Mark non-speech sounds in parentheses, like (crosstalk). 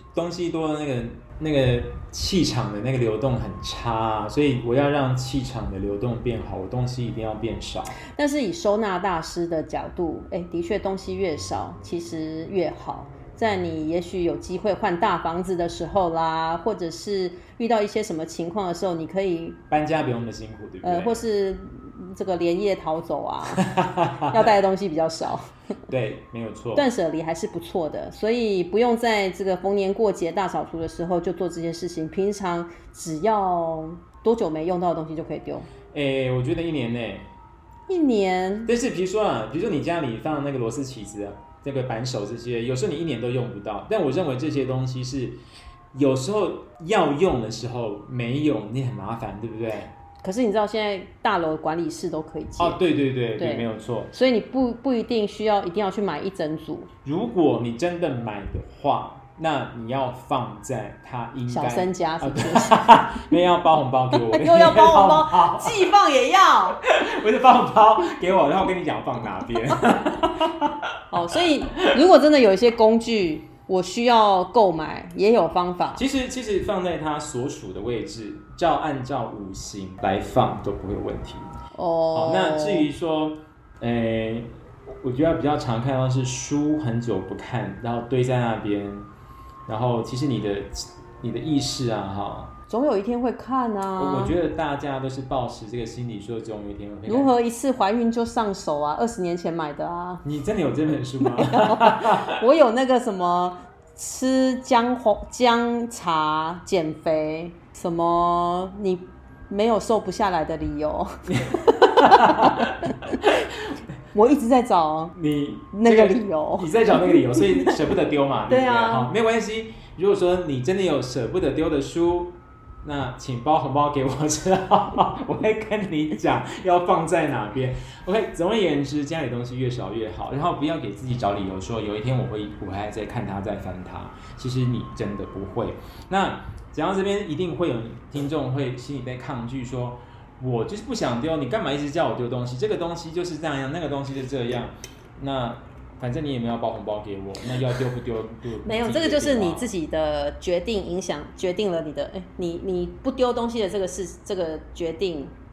东西多的那个那个气场的那个流动很差、啊所以我要让气场的流动变好，我东西一定要变少。但是以收纳大师的角度，哎，的确东西越少，其实越好。在你也许有机会换大房子的时候啦，或者是遇到一些什么情况的时候，你可以搬家不用那么辛苦，对不对？呃，或是这个连夜逃走啊，要带的东西比较少，对，没有错。断舍离还是不错的。所以不用在这个逢年过节大扫除的时候就做这些事情，平常只要多久没用到的东西就可以丢。哎，我觉得一年内，一年但是比如说啊，比如说你家里放那个螺丝起子、啊、那个扳手这些，有时候你一年都用不到。但我认为这些东西是有时候要用的时候没有，你很麻烦，对不对？可是你知道现在大楼管理室都可以借，哦，对对对对对，没有错。所以你不不一定需要一定要去买一整组如果你真的买的话，那你要放在它应该小三家，是啊不是？ (laughs) 没有要包红包给 (laughs) 我，又 (laughs) 要包红 (laughs) 没有要包，寄放也要不是包红包给我，然后我跟你讲放哪边。 (laughs) (laughs) 哦。所以如果真的有一些工具，我需要购买，也有方法。其实其实放在它所属的位置，照按照五行来放都不会有问题。哦好，，那至于说，诶、我觉得比较常看到是书很久不看，然后堆在那边，然后其实你的你的意识啊，哈，总有一天会看啊。我我觉得大家都是抱持这个心理，说总有一天会。如？何一次怀孕就上手啊？二十年前买的啊，你真的有这本书吗？我有那个什么吃姜黄姜茶减肥，什么你没有瘦不下来的理 (laughs) 由。我一直在找 (laughs) 啊你 (laughs) 那这个理由你在找那个理由，所以舍不得 (laughs) 丢嘛。对不啊好，没有关系。如果说你真的有舍不得丢的书，那请包红包给我知道， (laughs) 我会跟你讲要放在哪边。OK，总而言之，家里东西越少越好，然后不要给自己找理由说有一天我会我还在看它在翻它，其实你真的不会。那讲到这边，一定会有听众会心里在抗拒说。我就是不想丢，你干嘛一直叫我丢东西？这个东西就是这样，那个东西是这样。那反正你也没有包红包给我，那要丢不丢丢？没有，这个就是你自己己的决定影响决定了你的，哎，你你不丢东西的这个事，这个决定